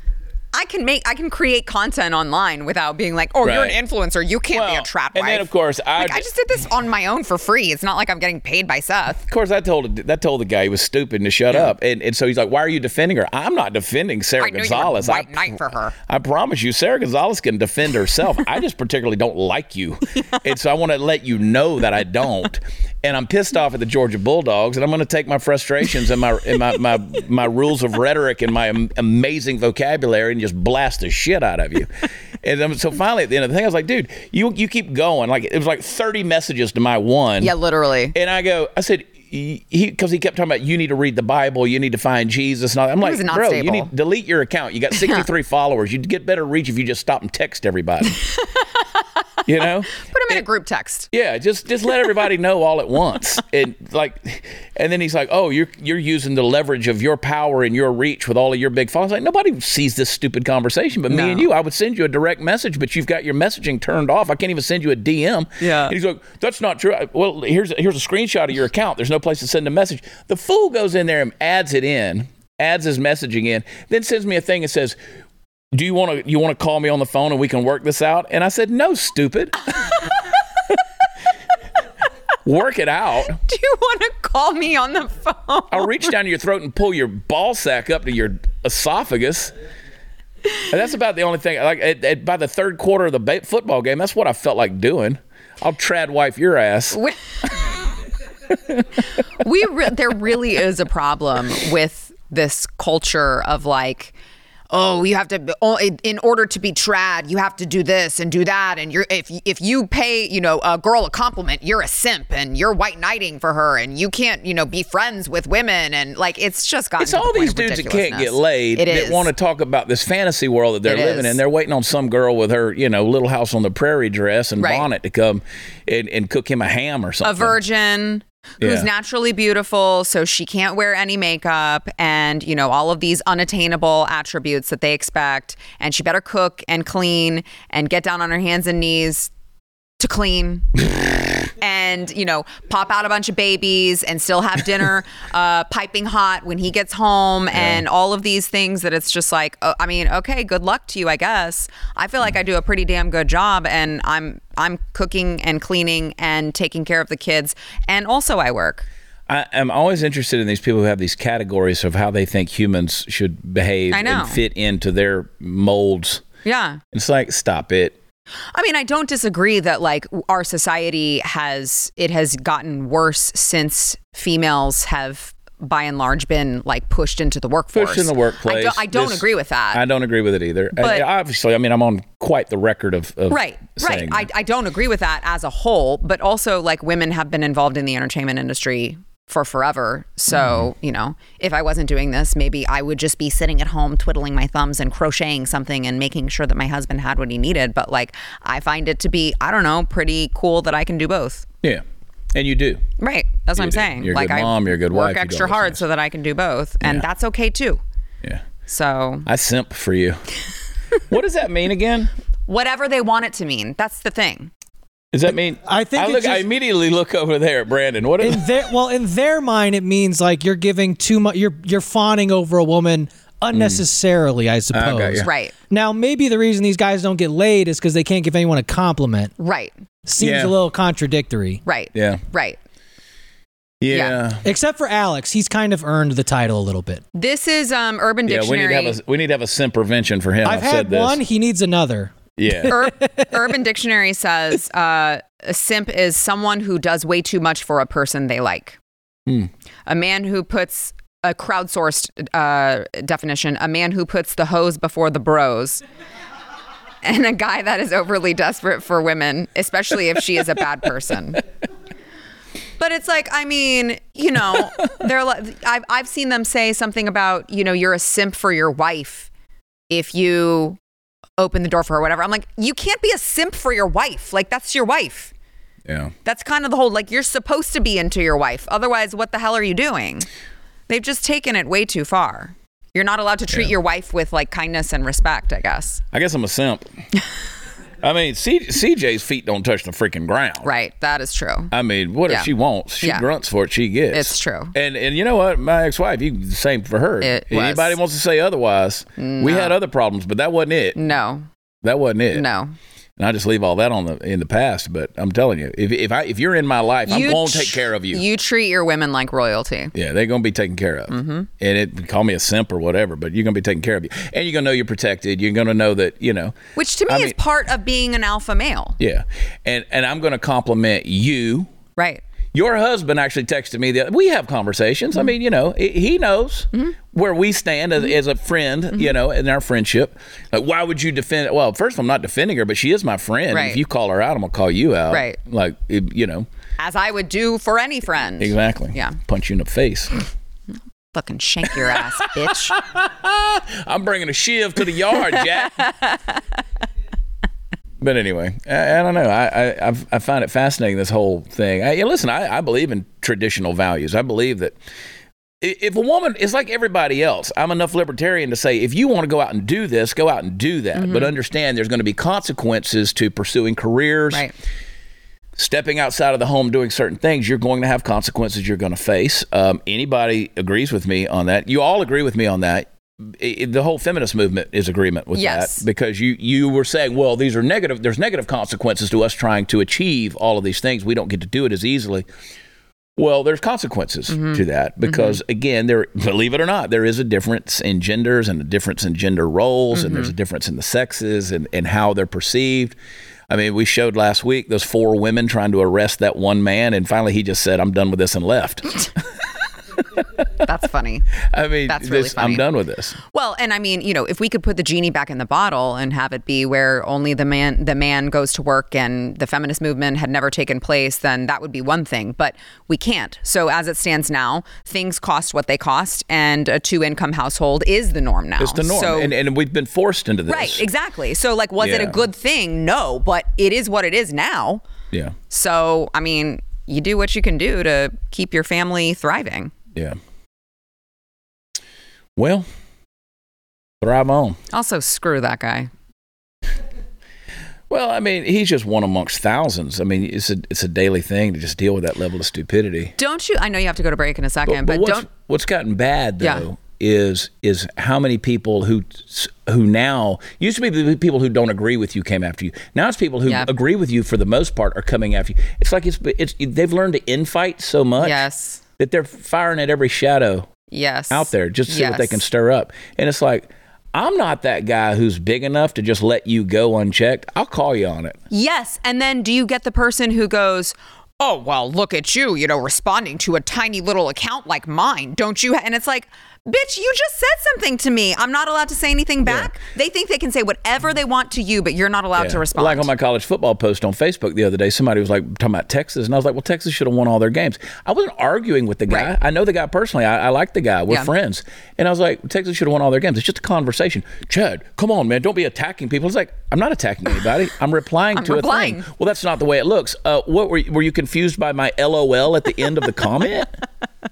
I can make I can create content online without being like, oh, you're an Right. influencer. You can't be Well, a trap and wife. then, of course, I like, I ju- just did this on my own for free. It's not like I'm getting paid by Seth. Of course, I told that told the guy he was stupid and to shut up, and and so he's like, "Why are you defending her?" I'm not defending Sarah I knew Gonzalez. you were white I knight for her. I promise you, Sarah Gonzalez can defend herself. I just particularly don't like you. And so I want to let you know that I don't. And I'm pissed off at the Georgia Bulldogs, and I'm going to take my frustrations and my and my, my my rules of rhetoric and my am- amazing vocabulary and just blast the shit out of you. And I'm, so finally, at the end of the thing, I was like, "Dude, you you keep going." Like it was like 30 messages to my one. Yeah, literally. And I go, I said, he because he kept talking about you need to read the Bible, you need to find Jesus. And all that. I'm He like, was not bro, you stable." need delete your account. You got 63 followers. You'd get better reach if you just stop and text everybody. you know, Put him in a group text. yeah, just just let everybody know all at once. And like, and then he's like, oh, you're you're using the leverage of your power and your reach with all of your big followers. Like nobody sees this stupid conversation, but me and you. I would send you a direct message, but you've got your messaging turned off. I can't even send you a DM. Yeah. And he's like, that's not true. I- Well, here's here's a screenshot of your account. There's no place to send a message. The fool goes in there and adds it in, adds his messaging in, then sends me a thing and says. Do you want to you want to call me on the phone and we can work this out? And I said, "No, stupid. work it out. Do you want to call me on the phone? I'll reach down to your throat and pull your ball sack up to your esophagus. And that's about the only thing. Like at, at, by the third quarter of the ba- football game, that's what I felt like doing. I'll trad wife your ass. We, we re- there really is a problem with this culture of like oh you have to be- oh, in in order to be trad you have to do this and do that and you're if if you pay you know a girl a compliment you're a simp and you're white knighting for her and you can't you know be friends with women and like it's just gotten It's to the all point these of dudes that can't get ridiculousness. laid it that is want to talk about this fantasy world that they're It living is. in. They're waiting on some girl with her, you know, little house on the prairie dress and Right. bonnet to come and, and cook him a ham or something. a virgin who's Yeah. naturally beautiful so she can't wear any makeup and you know all of these unattainable attributes that they expect and she better cook and clean and get down on her hands and knees to clean and you know pop out a bunch of babies and still have dinner uh, piping hot when he gets home and all of these things that it's just like oh, i mean okay good luck to you i guess i feel like i do a pretty damn good job and i'm i'm cooking and cleaning and taking care of the kids and also i work I, I'm always interested in these people who have these categories of how they think humans should behave I know. and fit into their molds. yeah It's like, stop it. I mean, I don't disagree that like our society has it has gotten worse since females have by and large been like pushed into the workforce. Push in the I workplace. don't, I don't This- agree with that. I don't agree with it either. And But- obviously, I mean, I'm on quite the record of, of right. Right. saying I, that. I don't agree with that as a whole, but also like women have been involved in the entertainment industry for forever. So, Mm-hmm. you know, if I wasn't doing this, maybe I would just be sitting at home twiddling my thumbs and crocheting something and making sure that my husband had what he needed. But like, I find it to be, I don't know, pretty cool that I can do both. yeah, and you do. Right. That's what I'm do. saying. You're a like good mom, I you're a good wife, you work do all extra those hard things. so that I can do both, and that's okay too. Yeah, So I simp for you. what does that mean again? whatever they want it to mean, that's the thing. Does that mean I think I, it look, I just- immediately look over there at Brandon? What? In their well, in their mind, it means like you're giving too much. You're you're fawning over a woman unnecessarily, I suppose. Mm. ya. Right. Now, maybe the reason these guys don't get laid is because they can't give anyone a compliment. Right. Seems Yeah. a little contradictory. Right. yeah, Right. yeah. Except for Alex, he's kind of earned the title a little bit. This is um Urban Yeah, we need Dictionary. to have a we need to have a simp prevention for him. I've I've, said had this. one. He needs another. Yeah, Ur- Urban Dictionary says uh, a simp is someone who does way too much for a person they like. Hmm. A man who puts a crowdsourced uh, definition: a man who puts the hose before the bros, and a guy that is overly desperate for women, especially if she is a bad person. But it's like, I mean, you know, they're like, I've, I've seen them say something about, you know, you're a simp for your wife if you open the door for her, whatever. I'm like, you can't be a simp for your wife. Like, that's your wife. yeah. That's kind of the whole, like, you're supposed to be into your wife. Otherwise, what the hell are you doing? They've just taken it way too far. You're not allowed to treat your wife with, like, kindness and respect, I guess. I guess I'm a simp. I mean, C- CJ's feet don't touch the freaking ground. Right. That is true. I mean, what Yeah. if she wants? She Yeah. grunts for it. She gets. It's true. And and you know what? My ex-wife, you the same for her. It was. Anybody wants to say otherwise? We had other problems, but that wasn't it. No, That wasn't it. no. And I just leave all that on the in the past. But I'm telling you, if if I if you're in my life, I'm going to tr- take care of you. You treat your women like royalty. yeah, they're going to be taken care of. Mm-hmm. And it call me a simp or whatever, but you're going to be taken care of you. And you're going to know you're protected. You're going to know that, you know. Which to me I is mean- part of being an alpha male. Yeah. And and I'm going to compliment you Right. Your husband actually texted me that we have conversations. Mm-hmm. I mean, you know, he- he knows where we stand as, as a friend, Mm-hmm. you know, in our friendship. Like, why would you defend? Well, first, I'm not defending her, but she is my friend. Right. If you call her out, I'm gonna call you out. Right. Like, it- you know, as I would do for any friend. exactly. Yeah. Punch you in the face. Fucking shank your ass, bitch. I'm bringing a shiv to the yard, Jack. but anyway, I, I don't know. I, I I've- I find it fascinating this whole thing. I, yeah, listen, I, I believe in traditional values. I believe that i- if a woman is like everybody else, I'm enough libertarian to say if you want to go out and do this, go out and do that, but understand there's going to be consequences to pursuing careers Right. stepping outside of the home doing certain things you're going to have consequences you're going to face um, anybody agrees with me on that you all agree with me on that I- I- the whole feminist movement is agreement with Yes. that because you you were saying well these are negative there's negative consequences to us trying to achieve all of these things we don't get to do it as easily well there's consequences Mm-hmm. to that because again there believe it or not there is a difference in genders and a difference in gender roles and Mm-hmm. there's a difference in the sexes and, and how they're perceived I mean, we showed last week those four women trying to arrest that one man, and finally he just said, "I'm done with this" and left. That's funny. I mean, That's really this, funny. I'm done with this. Well, and I mean, you know, if we could put the genie back in the bottle and have it be where only the man the man goes to work and the feminist movement had never taken place, then that would be one thing, but we can't. So as it stands now, things cost what they cost and a two-income household is the norm now. It's the norm, So and, and we've been forced into this. right, exactly. So like was it a Yeah. good thing? No, but it is what it is now. Yeah, So, I mean, you do what you can do to keep your family thriving. yeah. Well, thrive on. Also, screw that guy. Well, I mean, he's just one amongst thousands. I mean, it's a it's a daily thing to just deal with that level of stupidity. Don't you? I know you have to go to break in a second, but, what's, don't. what's gotten bad though Yeah. is is how many people who who now used to be the people who don't agree with you came after you. Now it's people who Yeah. agree with you for the most part are coming after you. It's like it's it's they've learned to infight so much Yes. that they're firing at every shadow Yes. out there just to see what they Yes. can stir up. And it's like I'm not that guy who's big enough to just let you go unchecked. I'll call you on it. Yes. And then do you get the person who goes, Oh, well, look at you, you know, responding to a tiny little account like mine, don't you? ha-" And it's like, Bitch, you just said something to me. I'm not allowed to say anything back. They think they can say whatever they want to you, but you're not allowed to Yeah. respond. Like on my college football post on Facebook the other day, somebody was like talking about Texas, and I was like, "Well, Texas should have won all their games." I wasn't arguing with the guy. Right. I know the guy personally. I, I like the guy. We're Yeah. friends. And I was like, "Texas should have won all their games." It's just a conversation. Chad, come on, man, don't be attacking people. It's like I'm not attacking anybody. I'm replying I'm to a replying. thing. Well, that's not the way it looks. Uh, what were you, were you confused by my LOL at the end of the comment?